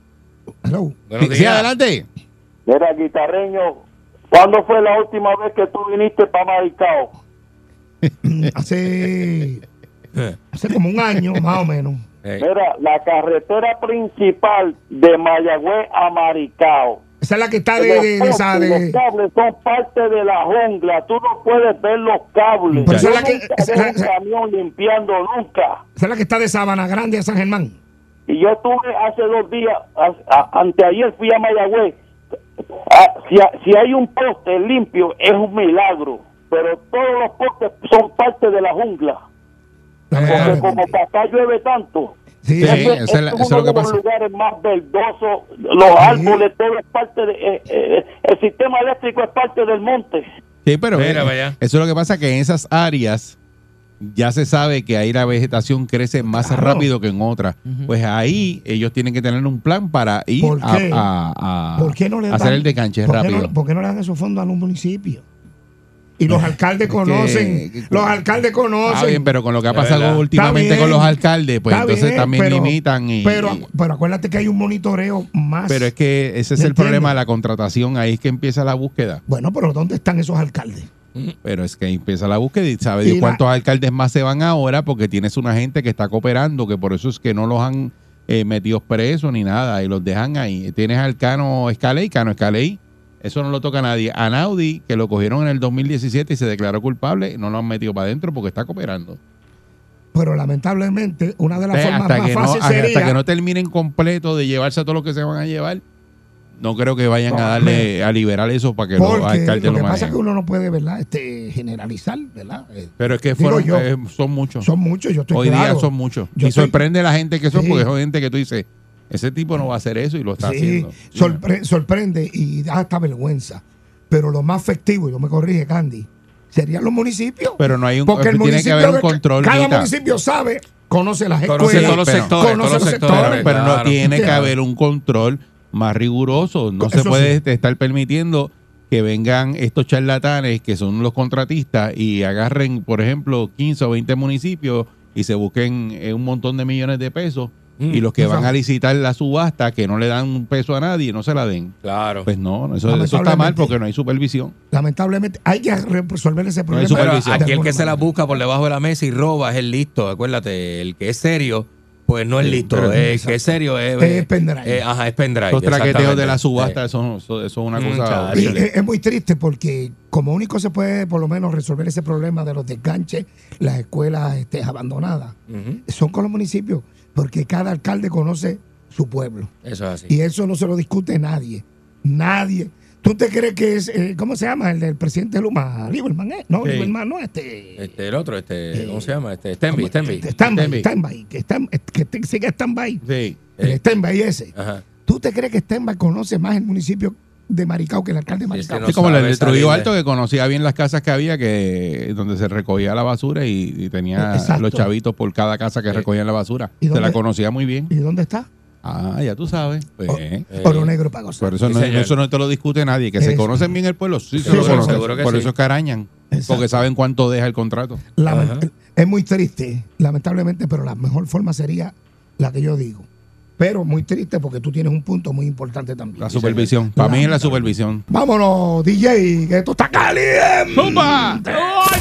Hello. Buenos Sí, sí, días. adelante. Mira, guitarreño, ¿cuándo fue la última vez que tú viniste para Maricao? Mm, Hace, hace como un año, más o menos. Ey, Mira, la carretera principal de Mayagüez a Maricao. Esa es la que está de, de, de esa postes, de- los cables son parte de la jungla. Tú no puedes ver los cables. Pero esa es la Yo que- nunca esa- veo un esa- camión limpiando nunca. esa es la que está de Sabana Grande a San Germán. Y yo estuve hace dos días, a- a- anteayer fui a Mayagüez. Ah, si, ha- si hay un poste limpio, es un milagro. Pero todos los postes son parte de la jungla. Porque como para acá llueve tanto, Sí, Sí, eso eso- es la- este eso es lo que uno de los pasa. lugares más verdosos, los árboles, todo es parte de... eh, eh, el sistema eléctrico es parte del monte. Sí, pero Mira, eh, vaya. eso es lo que pasa que en esas áreas ya se sabe que ahí la vegetación crece más Claro. rápido que en otras. Pues ahí ellos tienen que tener un plan para ir ¿Por a, qué? a- a- ¿Por qué no le hacer dan- el descanche ¿por qué rápido. no- ¿Por qué no le dan esos fondos a un municipio? Y los alcaldes que- conocen, que- los alcaldes conocen. Está bien, pero con lo que ha Es pasado verdad. últimamente Está con bien. los alcaldes, pues Está entonces bien, también pero- limitan y... Pero, y- pero acuérdate que hay un monitoreo más. pero es que ese es ¿Me el problema entiendes? de la contratación, ahí es que empieza la búsqueda. Bueno, pero ¿dónde están esos alcaldes? Pero es que ahí empieza la búsqueda y sabe Y Dios la- cuántos alcaldes más se van ahora porque tienes una gente que está cooperando, que por eso es que no los han eh, metido presos ni nada y los dejan ahí. Tienes al Cano Escaley, Cano Escaley, eso no lo toca a nadie. A Naudi, que lo cogieron en el 2017 y se declaró culpable, no lo han metido para adentro porque está cooperando. Pero lamentablemente, una de las Entonces, formas hasta, más que no, fáciles hasta sería. que no terminen completo de llevarse a todos los que se van a llevar, no creo que vayan a darle a liberar eso para que los porque alcaldes lo lo que pasa es manejen. que uno no puede, ¿verdad? Este, generalizar, ¿verdad? Eh, Pero es que digo fueron, yo, eh, son muchos. son muchos, yo estoy Hoy claro. día son muchos. Yo y estoy- sorprende a la gente que son, Sí. porque son gente que tú dices, ese tipo no va a hacer eso y lo está Sí, haciendo. sorpre- sorprende y da hasta vergüenza. Pero lo más efectivo, yo me corrige, Candy, serían los municios. Pero no hay un- Porque el tiene que municipio haber un de- control, Cada Guita. municipio sabe, conoce las escuelas. Conoce todos los pero- sectores. conoce Todos los los sectores. sectores, pero no claro. tiene que Claro. haber un control más riguroso. No Eso se puede este, estar permitiendo que vengan estos charlatanes que son los contratistas y agarren, por ejemplo, 15 o 20 municipios y se busquen eh, un montón de millones de pesos y los que Exacto. van a licitar la subasta que no le dan un peso a nadie, no se la den. Claro. Pues no, eso, eso está mal Lamentablemente. porque no hay supervisión. Lamentablemente, hay que resolver ese supervisión. problema. de Pero alguna aquí aquel que se la manera. busca por debajo de la mesa y roba es el listo, acuérdate, el que es serio, pues no es listo, pero- Este eh, el que es serio es, Es pendrive. eh, ajá, es pendrive. Los traqueteos de la exactamente. subasta son, son- son una Mm, cosa chacho. Y horrible. es, es muy triste porque como único se puede por lo menos resolver ese problema de los desganches, las escuelas este, abandonadas, Sí. Ujú, son con los municipios, porque cada alcalde conoce su pueblo. Eso es así. Y eso no se lo discute nadie. Nadie. ¿Tú te crees que es, eh, cómo se llama, el del presidente Luma? Lieberman, ¿eh? No, Sí. Lieberman no, este... Este, el otro, este, Eh, ¿cómo se llama? Este, Stenby, ¿cómo? Stenby. Este, Stanby, Stenby. Stanby, que, Stan- que te- sigue Stanby. Sí. Ah. El Stanby ese. Ajá. ¿Tú te crees que Stanby conoce más el municio de Maricao que el alcalde de es que Maricao? no Sí, como el sabe destruyó salir de- alto que conocía bien las casas que había que donde se recogía la basura y, y tenía Eh, Exacto. Eh, los chavitos por cada casa que recogían la basura. ¿Y Se dónde- la conocía muy bien. ¿Y dónde está? Ah, ya tú sabes. Pues, Oro Negro para gozar. por eso, Sí, no, señor. eso no te lo discute nadie. Que se Es- conocen bien el pueblo. Sí, se Sí, lo sí, conocen. seguro que Por sí. eso es que arañan. Exacto. Porque saben cuánto deja el contrato. Lament- Ajá. es muy triste, lamentablemente, pero la mejor forma sería la que yo digo. Pero muy triste porque tú tienes un punto muy importante también. La supervisión. Para mí es la supervisión. Vámonos, DJ, que esto está caliente.